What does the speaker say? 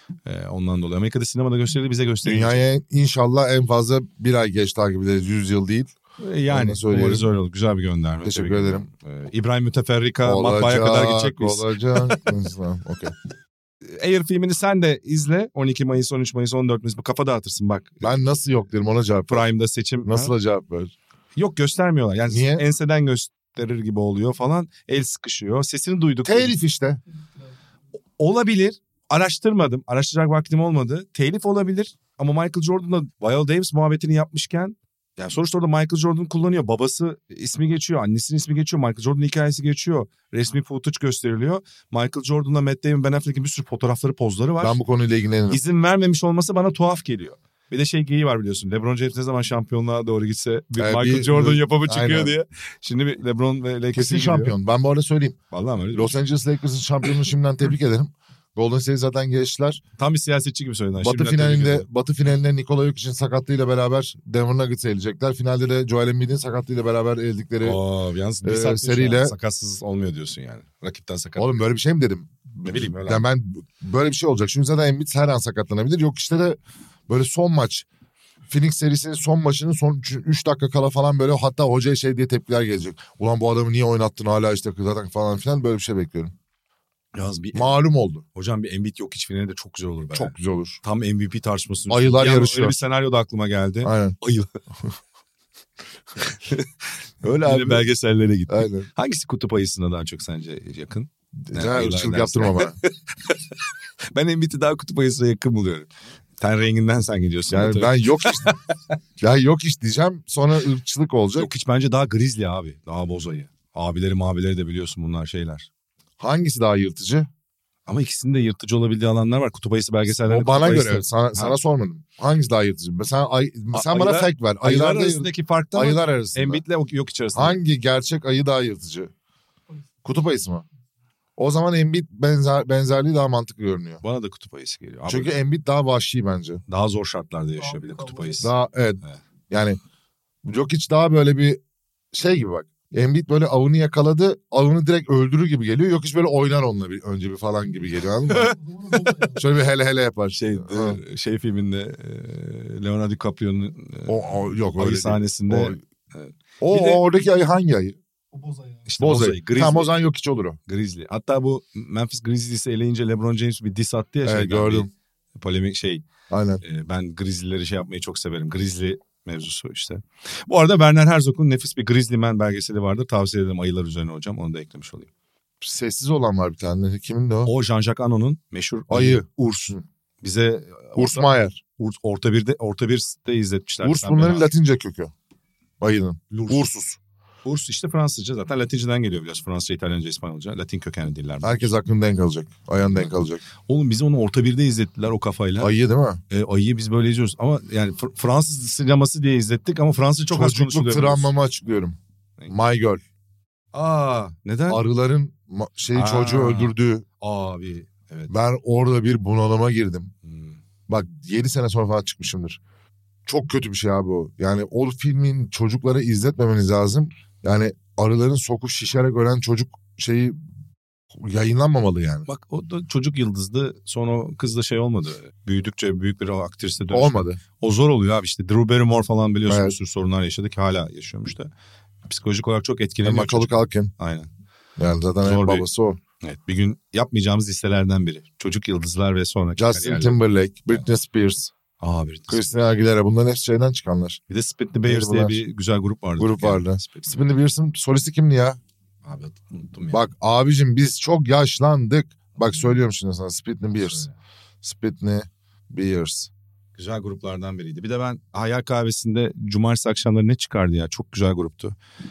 Ee, ondan dolayı. Amerika'da sinemada gösterildi bize gösterildi. Dünyaya inşallah en fazla bir ay geç takip ederiz. 100 yıl değil. Onu Ee, Yani da söyleyelim. doğru öyle oldu. Güzel bir gönderme. Teşekkür Tabii ki. ederim. Ee, İbrahim Müteferrika matbaaya kadar gidecek miyiz? Olacak. Tamam, Okey. Air filmini sen de izle. 12 Mayıs, 13 Mayıs, 14 Mayıs. Bu Kafa dağıtırsın bak. Ben nasıl yok derim ona cevap ver. Prime'da seçim. Nasıl Ha? da cevap ver? Yok göstermiyorlar. Yani Niye? enseden gösterir gibi oluyor falan. El sıkışıyor. Sesini duyduk. Telif işte. Olabilir. Araştırmadım. Araştıracak vaktim olmadı. Telif olabilir. Ama Michael Jordan'la Viola Davis muhabbetini yapmışken yani sonuçta orada Michael Jordan kullanıyor. Babası ismi geçiyor, annesinin ismi geçiyor, Michael Jordan hikayesi geçiyor. Resmi footage gösteriliyor. Michael Jordan'la Matt Damon, Ben Affleck'in bir sürü fotoğrafları, pozları var. Ben bu konuyla ilgilenirim. izin vermemiş olması bana tuhaf geliyor. Bir de şey geyiği var biliyorsun. LeBron James ne zaman şampiyonluğa doğru gitse bir Ee, Michael bir- Jordan yapımı çıkıyor Aynen. diye. Şimdi bir LeBron ve Lakers'e Kesin gidiyor. şampiyon. Ben bu arada söyleyeyim. Vallahi mi öyle? Los Angeles Lakers'ın şampiyonluğunu şimdiden tebrik ederim. Golden State zaten geçtiler. Tam bir siyasetçi gibi söyledin. Batı Şimdiden tebrik finalinde ederim. Batı finalinde Nikola Jokic'in sakatlığıyla beraber Denver Nuggets'e elecekler. Finalde de Joel Embiid'in sakatlığıyla beraber eldikleri. Oo, yalnız bir Ee, saat seriyle- seriyle sakatsız olmuyor diyorsun yani. Rakipten sakat. Oğlum böyle bir şey mi dedim? ne bileyim öyle. Yani ben böyle bir şey olacak. Çünkü zaten Embiid her an sakatlanabilir. Yok işte de böyle son maç. Phoenix serisinin son maçının son 3 dakika kala falan böyle hatta hocaya şey diye tepkiler gelecek. Ulan bu adamı niye oynattın hala işte zaten falan filan böyle bir şey bekliyorum. Yalnız bir Malum oldu. hocam bir Embiid yok iç finali de çok güzel olur be. Çok güzel olur. Tam MVP tartışmasını. Ayılar Bir an yarışıyor. Öyle bir senaryo da aklıma geldi. Aynen. Ayı. Öyle Yine abi. belgesellere gitti. Aynen. Hangisi kutup ayısına daha çok sence yakın? Ya, ayılar ırkçılık dersin. yaptırma bana. Ben Embiid'i daha kutup ayısına yakın buluyorum. Ten renginden sen gidiyorsun. Yani ben yok işte. ya yok iş diyeceğim sonra ırkçılık olacak. Yok hiç bence daha grizzly abi. Daha boz ayı. Abileri mabileri de biliyorsun bunlar şeyler. Hangisi daha yırtıcı? Ama ikisinde yırtıcı olabildiği alanlar var. Kutup ayısı belgesellerde O bana kutup göre. şey ayısı- Sana, sana sormadım. Hangisi daha yırtıcı? Sen, ay, sen bana ayılar- fake ver. Ayılar Ayılar, da yırtıcı. arasındaki fark da Ayılar arasında. Embiid'le o- yok hiç arasında. Hangi gerçek ayı daha yırtıcı? Kutup ayısı mı? O zaman Embiid benzer, benzerliği daha mantıklı görünüyor. Bana da kutup ayısı geliyor. Ama Çünkü Embiid daha vahşi bence. daha zor şartlarda yaşıyor bir de kutup ayısı. Daha evet. Evet. Yani Jokic daha böyle bir şey gibi bak. Embiid böyle avını yakaladı, avını direkt öldürür gibi geliyor. Jokic böyle oynar onunla bir önce bir falan gibi geliyor anladın mı? Şöyle bir hele hele yapar. Şey, Ha. şey filminde e, Leonardo DiCaprio'nun e, O, o- yok öyle ayı değil. sahnesinde O, Evet. o, Bir de- o oradaki ayı hangi ayı? O boz ayağı. işte Boz ayı. grizzly. Tamam o zaman Jokic olur o. Grizzly. Hatta bu Memphis Grizzlies'i eleyince LeBron James bir diss attı ya. Evet, şeyden gördüm. bir Polemik şey. Aynen. e, Ben Grizzly'leri şey yapmayı çok severim. Grizzly mevzusu işte. Bu arada Werner Herzog'un nefis bir Grizzly Man belgeseli vardır. Tavsiye ederim ayılar üzerine hocam. Onu da eklemiş olayım. Sessiz olan var bir tane. Kimin de o? O Jean-Jacques Anon'un meşhur Ayı. Urs. Bize Urs orta, Mayer. Urs- orta birde orta birde izletmişler. Urs Sen bunların beni- latince kökü. Ayının. Lurs. Ursus. Urs işte Fransızca zaten Latinceden geliyor biliyorsun. Fransızca, İtalyanca, İspanyolca. Latin kökenli diller. bunlar. Herkes aklını denk alacak. Ayağını denk alacak. Oğlum bizi onu orta birde izlettiler o kafayla. Ayı değil mi? E, ayıyı biz böyle izliyoruz. Ama yani Fr- Fransız sineması diye izlettik ama Fransız çok az Çocukluk konuşuluyor. travmamı açıklıyorum. Ne? My Girl. Aa neden? Arıların ma- şeyi Aa. çocuğu öldürdüğü. Abi. Ben orada bir bunalıma girdim. Hmm. Bak 7 sene sonra falan çıkmışımdır. Çok kötü bir şey abi o. Yani o filmin çocuklara izletmemeniz lazım. Yani arıların sokup şişerek ölen çocuk şeyi yayınlanmamalı yani. Bak o da çocuk yıldızdı. Sonra o kız da şey olmadı. Büyüdükçe büyük bir aktriste dönüştü. Olmadı. O zor oluyor abi işte. Drew Barrymore falan biliyorsun Evet. bir sürü sorunlar yaşadı ki hala yaşıyormuş da. Psikolojik olarak çok Hem etkileniyor. Makalı çocuk. Kalkin. Aynen. Yani zaten en şey Zor bir- babası o. Evet, bir gün yapmayacağımız listelerden biri. Çocuk yıldızlar ve sonraki Justin kariyerler. Timberlake, Britney Spears, Aa, bir, Christina Aguilera bunların hepsi şeyden çıkanlar. bir de Spitney Bears diye Bunlar. bir güzel grup vardı. Grup Türkiye'de. vardı. Spitney- Britney Spears'ın solisti kimdi ya? Abi unuttum ya. Bak abicim biz çok yaşlandık. Bak söylüyorum şimdi sana Britney Bears. Söyle. Britney Bears. Güzel gruplardan biriydi. Bir de ben Hayal Kahvesi'nde cumartesi akşamları ne çıkardı ya? Çok güzel gruptu.